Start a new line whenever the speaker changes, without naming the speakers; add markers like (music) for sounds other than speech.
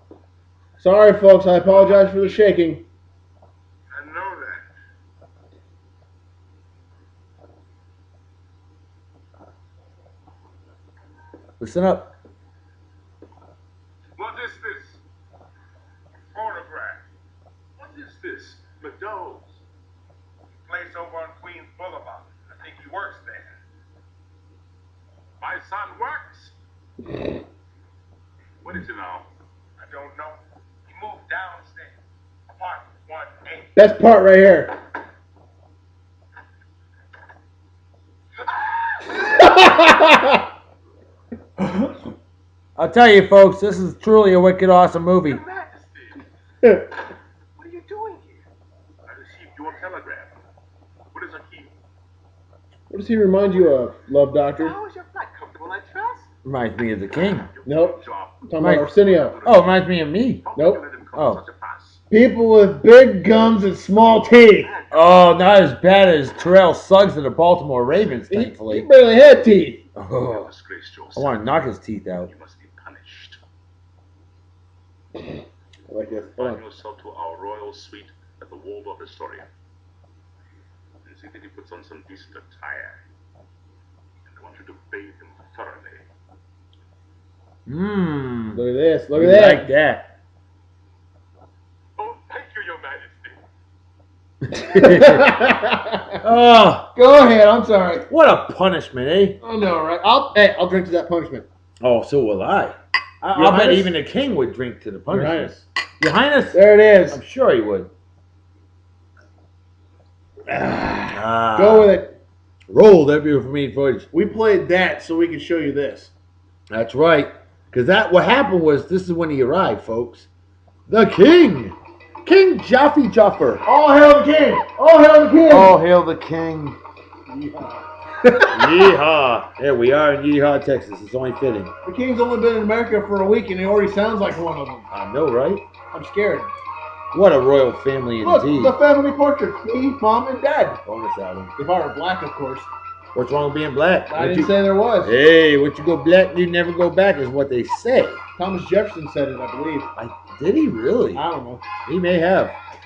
Sorry, folks. I apologize for the shaking.
I know that.
Listen up.
What is this? Photograph. What is this? Meadows. Place over on Queens Boulevard. I think he works there. My son works. (sighs) What is it now? I don't know. He moved downstairs. Apartment 1A.
Best part right here. (laughs)
I'll tell you, folks, this is truly a wicked awesome movie.
Your What are you doing here? I received your telegram. What is a key?
what does he remind you of, Love Doctor?
How is your flight comfortable, I trust?
Reminds me of the king.
Nope.
Job.
Talking
Right.
about Arsenio.
Oh, reminds me of me.
Nope.
Could you let him come
Oh.
such a pass?
People with big gums and small teeth.
Oh, not as bad as Terrell Suggs of the Baltimore Ravens,
He, he
thankfully.
barely had teeth.
You
Oh,
disgraced
I want to knock his teeth out.
You must be punished.
I like this.
Find yourself to our royal suite at the Waldorf Astoria. And see that he puts on some decent attire. And I want you to bathe him thoroughly.
Mmm.
Look at this. Look
We
at that.
like that.
Oh, thank you, Your Majesty.
Oh,
Go ahead. I'm sorry.
what a punishment, eh?
I know, right? I'll hey, I'll drink to that punishment.
Oh, so will I. I I'll bet even the king would drink to the punishment. Your.
Highness.
Your Highness?
There it is.
I'm sure he would. Ah.
Go with it.
Roll that beautiful meat footage.
We played that so we could show you this.
That's right. Because that what happened was this is when he arrived, folks. The king. King Jaffe Joffer.
All hail the king! All hail the king!
All hail the king. Yeehaw. Yeehaw. There we are in Yeehaw, Texas. It's only fitting.
The king's only been in America for a week and he already sounds like one of them.
I know, right?
I'm scared.
What a royal family
Look,
indeed.
the family portrait. Me, mom, and dad.
Bonus album.
If I were black, of course.
What's wrong with being black?
I
Once
didn't
you-
say there was.
Hey, once you go black, you never go back, is what they say.
Thomas Jefferson said it, I believe.
I, did he really?
I don't know.
He may have.